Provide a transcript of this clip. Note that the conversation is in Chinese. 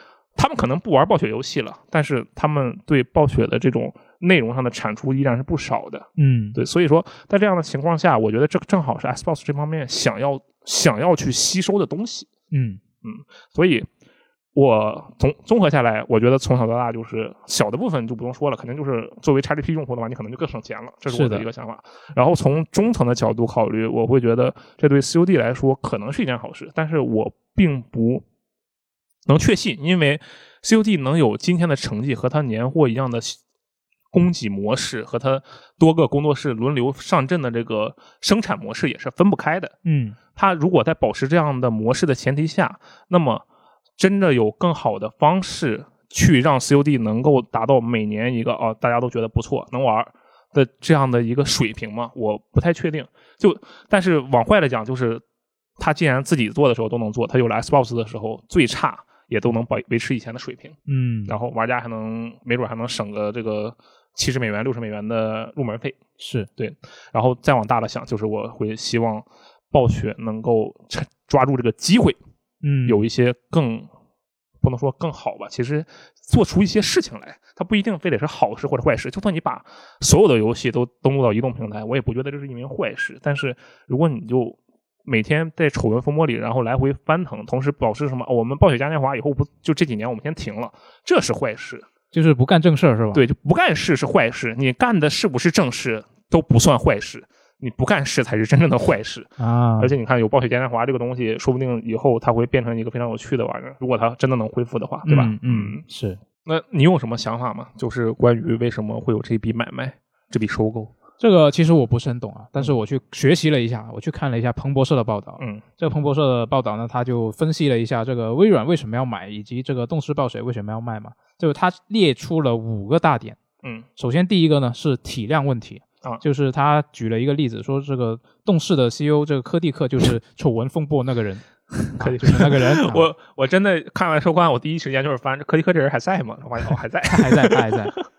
他们可能不玩暴雪游戏了，但是他们对暴雪的这种内容上的产出依然是不少的。嗯对，所以说在这样的情况下，我觉得这正好是 Xbox 这方面想要想要去吸收的东西。嗯所以，我综综合下来，我觉得从小到大就是小的部分就不用说了，肯定就是作为 XGP 用户的话，你可能就更省钱了，这是我是的的一个想法。然后从中层的角度考虑，我会觉得这对 COD 来说可能是一件好事，但是我并不能确信，因为 COD 能有今天的成绩和它年货一样的。供给模式和它多个工作室轮流上阵的这个生产模式也是分不开的，嗯它如果在保持这样的模式的前提下，那么真的有更好的方式去让 COD 能够达到每年一个哦，大家都觉得不错，能玩儿的这样的一个水平吗？我不太确定。就但是往坏了讲，就是他既然自己做的时候都能做，他有了 Xbox 的时候，最差也都能保维持以前的水平。嗯，然后玩家还能没准还能省个这个七十美元、六十美元的入门费。是然后再往大了想，就是我会希望暴雪能够趁抓住这个机会，嗯有一些更不能说更好吧，其实做出一些事情来，它不一定非得是好事或者坏事。就算你把所有的游戏都登录到移动平台，我也不觉得这是一件坏事。但是如果你就每天在丑闻风波里，然后来回翻腾，同时保持什么？哦我们暴雪嘉年华以后不就这几年我们先停了，这是坏事。就是不干正事儿是吧？，对，就不干事是坏事，你干的是不是正事都不算坏事，你不干事才是真正的坏事。啊，而且你看，有暴雪嘉年华这个东西，说不定以后它会变成一个非常有趣的玩意儿，如果它真的能恢复的话，对吧？嗯嗯是。那你有什么想法吗？就是关于为什么会有这笔买卖、这笔收购？这个其实我不是很懂啊，但是我去学习了一下，我去看了一下彭博社的报道。嗯，这个彭博社的报道呢，他就分析了一下这个微软为什么要买，以及这个动视暴雪为什么要卖嘛。就是他列出了五个大点。嗯首先第一个呢是体量问题啊就是他举了一个例子，说这个动视的 CEO 这个科蒂克就是丑闻风波那 个人，啊就是那个人，啊嗯我我真的看完收官，我第一时间就是翻科迪克这人还在吗？我发现哦还在。 他还在，他还在。